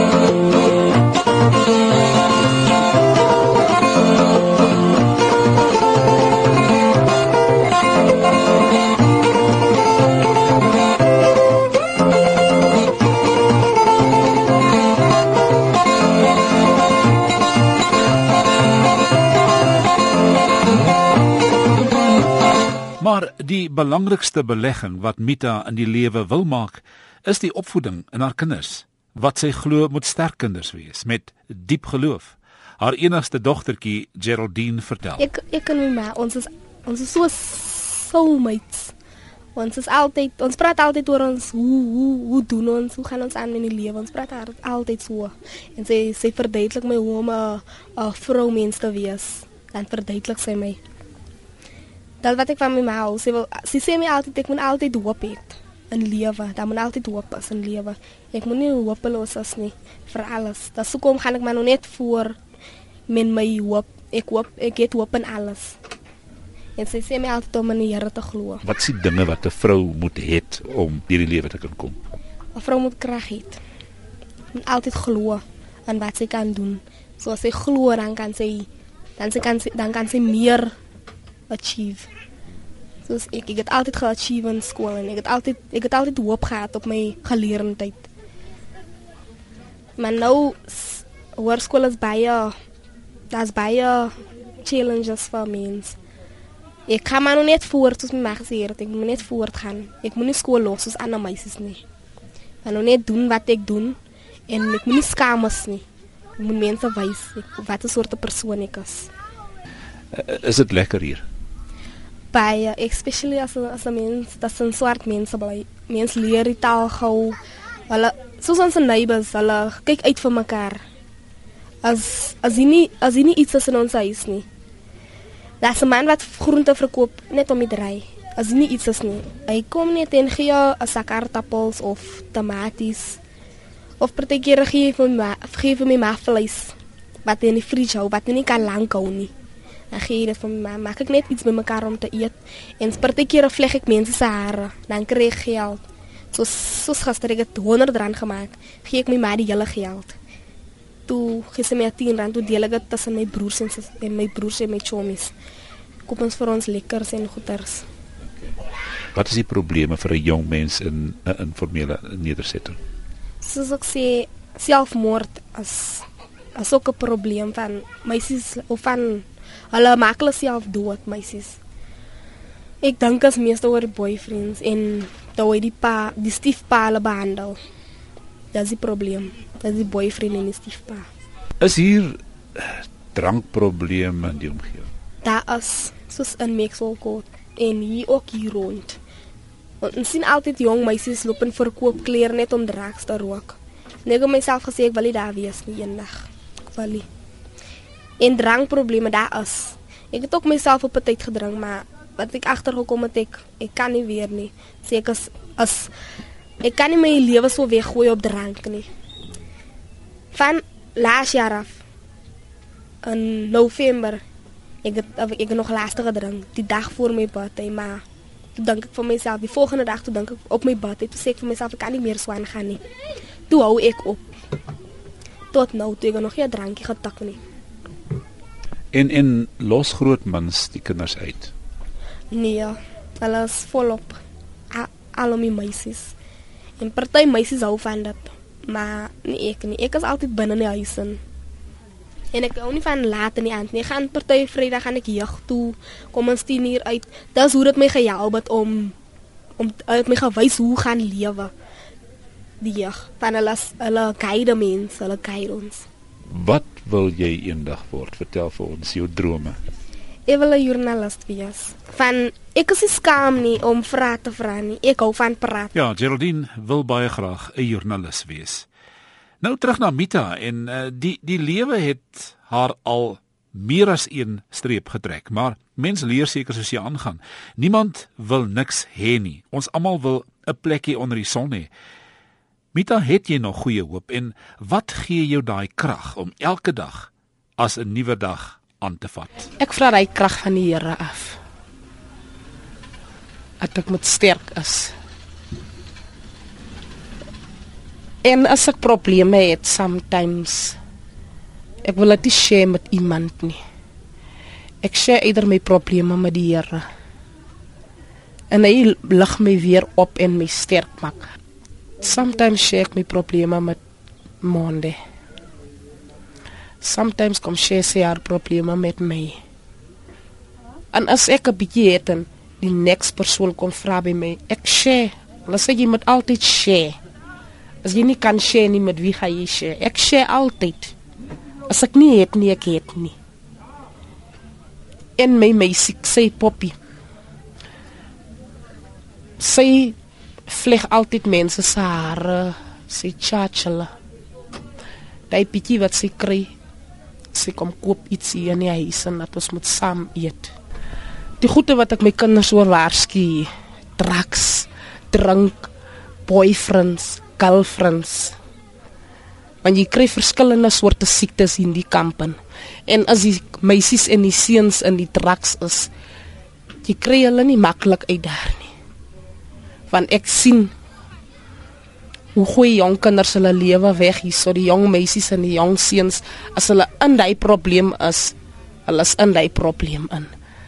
Belangrikste belegging wat Mita in die lewe wil maak, is die opvoeding in haar kinders. Wat sy glo moet sterk kinders wees met diep geloof. Haar enigste dogtertjie, Geraldine, vertel. Ek ek en my ma, ons is ons is so soulmates. Ons is altyd ons praat altyd oor ons hoe hoe hoe doen ons, hoe gaan ons aan in die lewe? Ons praat al- altyd so. En sy sy verduidelik my hoe om 'n 'n vrou mens te wees. Dan verduidelik sy my. Dat wat ek van my ma hou, sy wil sy sê my altyd ek moet altyd hoop hê in lewe. Daar moet altyd hoop is in lewe. Ek moet nie hopeloos as nie vir alles. Dat sou kom gaan ek maar nog net voor met my hoop. Ek hoop ek het hoop in alles. En sy sê my altyd om in die Here te glo. Wat is die dinge wat 'n vrou moet hê om hierdie lewe te kan kom? 'n Vrou moet krag hê. Moet altyd glo aan wat sy kan doen. So as sy glo dan kan sy dan sy kan sy, dan kan sy meer achieve. So ek ek het altyd ge-achieve in skool en ek het altyd ek het altyd hoop gehad op my geleerdheid. Maar nou s- hoërskool is baie daar's baie challenges vir mens. Ek kan maar nog net voort soos my ma gesê het, ek moet net voortgaan. Ek moet nie skool los soos ander meisies nie. Maar nog net doen wat ek doen en ek moet nie skaam is nie. Ek moet mense wys wat 'n soort persoon ek is. Uh, Is dit lekker hier? Baie, especially as as 'n mens, dat zijn swart mense bly. Mense leer die taal gou. Hulle soos ons neighbors, hulle kyk uit vir mekaar. As as jy nie as jy nie iets in ons huis nie. Daar's 'n man wat groente verkoop net om die draai. As jy nie iets is nie. Hy kom net en gee jou 'n sak aardappels of tomaties. Of partykeer gee vir my gee vir my maar vleis wat in die fridge hou, wat nie kan lank hou nie. Dan gee jy dit vir my, maak ek net iets met mekaar om te eet. En partykeer vleg ek mense se hare, dan kry ek geld. So soos gister ek het 100 rand gemaak, gee ek my ma die hele geld. Toe gee sy my 10 rand, toe deel ek dit tussen my broers en sus en my broers en my chommies. Koop ons vir ons lekkers en goeders. Wat is die probleme vir 'n jong mens in 'n informele nedersetting? Soos ek sê, selfmoord is is ook 'n probleem van meisies of van hulle maak hulle self dood, meisies. Ek dink as meeste oor boyfriends en hoe die pa, die stiefpa hulle behandel. Dis die probleem. Dis die boyfriend en die stiefpa. Is hier eh, drankprobleme in die omgewing? Daar is soos in Maxwell en hier ook hier rond. Want ons sien altyd jong meisies loop en verkoop klere net om drugs te rook. En ek het myself gesê ek wil nie daar wees nie eendag. Ek wil nie. En drankprobleme daar is. Ek het ook myself op 'n tyd gedrink, maar wat ek agtergekom het ek ek kan nie weer nie. Seker as, as ek kan nie my lewe so weggooi op drank nie. Van laas jaar af in November ek het ek het nog laaste gedrink die dag voor my birthday maar toe dink ek vir myself die volgende dag toe dink ek op my birthday toe sê ek vir myself ek kan nie meer so aangaan nie toe hou ek op tot nou toe ek nog nie 'n drankie getak nie En en los groot mans die kinders uit. nee hulle is volop al my meisies en party meisies hou van dit maar nie ek nie ek is altyd binne in die huis in En ek hou nie van laat in die aand nie. Gaan party Vrydag gaan ek jag toe. Kom ons 10 uur uit. Dis hoe dit my gehelp het om om het my gewys hoe gaan lewe. Die jag. Van hulle hulle guide mense, hulle guide ons. Wat wil jy eendag word? Vertel vir ons jou drome. Ek wil 'n joernalis wees. Van ek is skaam nie om vrae te vra nie. Ek hou van praat. Ja, Geraldine wil baie graag 'n joernalis wees. Nou terug na Mita en uh, die die lewe het haar al meer as een streep getrek, maar mens leer seker soos jy aangaan. Niemand wil niks hê nie. Ons almal wil 'n plekkie onder die son hê. Mita, het jy nog goeie hoop en wat gee jou daai krag om elke dag as 'n nuwe dag aan te vat? Ek vra daai krag van die Here af. Dat ek moet sterk is. En as ek probleme het sometimes ek wil dit share met iemand nie. Ek share eerder my probleme met die Here. En hy lig my weer op en my sterk maak. Sometimes share ek my probleme met Monde. Sometimes kom share sy haar probleme met my. En as ek 'n bietjie het en die next persoon kom vra by my, ek share. Hulle sê jy moet altyd share. As jy nie kan share nie met wie gaan jy share? Ek share altyd. As ek nie het nie, ek het nie. En my meisie sê Poppy. Sy vleg altyd mense se hare, sy chachela. Daai bietjie wat sy kry, sy kom koop iets hier in die huis en dat ons moet saam eet. Die goeie wat ek my kinders oor waarsku, drugs, drink, boyfriends, girlfriends. Want jy kry verskillende soorte siektes in die kampen. En as die meisies en die seuns in die drugs is, jy kry hulle nie maklik uit daar nie. Want ek sien hoe goeie jong kinders hulle lewe weg hier, so die jong meisies en die jong seuns as hulle in daai probleem is, hulle is in daai probleem in.